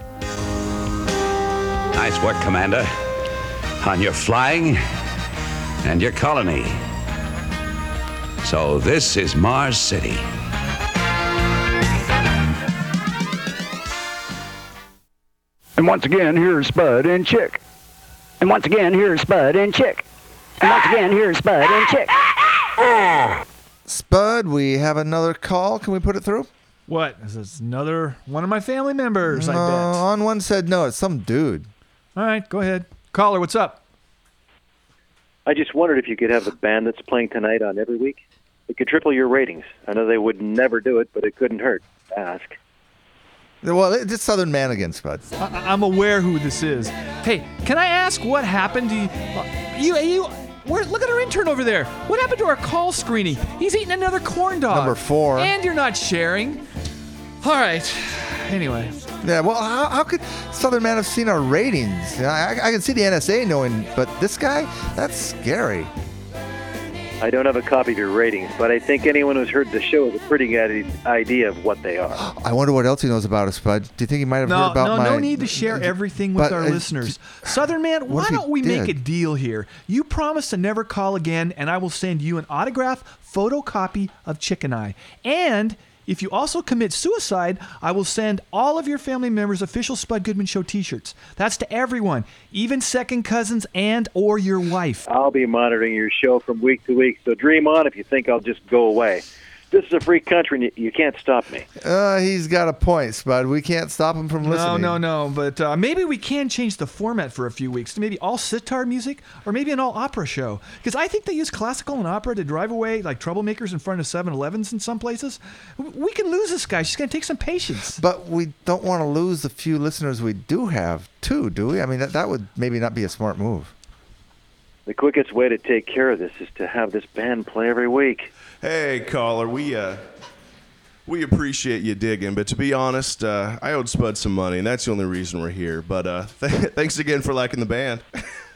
Nice work, Commander. On your flying and your colony. So this is Mars City. And once again, here's Spud and Chick. And once again, here's Spud and Chick. And once again, here's Spud and Chick. Spud, we have another call. Can we put it through? What? This is another one of my family members, No, I bet. on one said no. It's some dude. All right, go ahead. Caller, what's up? I just wondered if you could have the band that's playing tonight on every week. It could triple your ratings. I know they would never do it, but it couldn't hurt. Ask. Well, it's Southern Man again, Spud. I- I'm aware who this is. Hey, can I ask what happened to you? uh, You, you. Where, look at our intern over there. What happened to our call screening? He's eating another corn dog. Number four. And you're not sharing. All right. Anyway. Yeah, well, how, how could Southern Man have seen our ratings? I, I, I can see the NSA knowing, but this guy, that's scary. I don't have a copy of your ratings, but I think anyone who's heard the show has a pretty good idea of what they are. I wonder what else he knows about us, Bud. Do you think he might have heard No, about no, my? no need to share everything with But, our uh, listeners. Southern Man, why don't we make a deal here? You promise to never call again, and I will send you an autograph photocopy of Chicken Eye. And if you also commit suicide, I will send all of your family members official Spud Goodman Show T-shirts. That's to everyone, even second cousins and or your wife. I'll be monitoring your show from week to week, so dream on if you think I'll just go away. This is a free country, and you- you can't stop me. Uh, he's got a point, Spud. We can't stop him from listening. no, no. No. But uh, maybe we can change the format for a few weeks to maybe all sitar music or maybe an all opera show. Because I think they use classical and opera to drive away like troublemakers in front of 7 Elevens in some places. We can lose this guy. She's going to take some patience. But we don't want to lose the few listeners we do have, too, do we? I mean, that, that would maybe not be a smart move. The quickest way to take care of this is to have this band play every week. Hey, caller, we uh, we appreciate you digging, but to be honest, uh, I owed Spud some money, and that's the only reason we're here. But uh, th- thanks again for liking the band.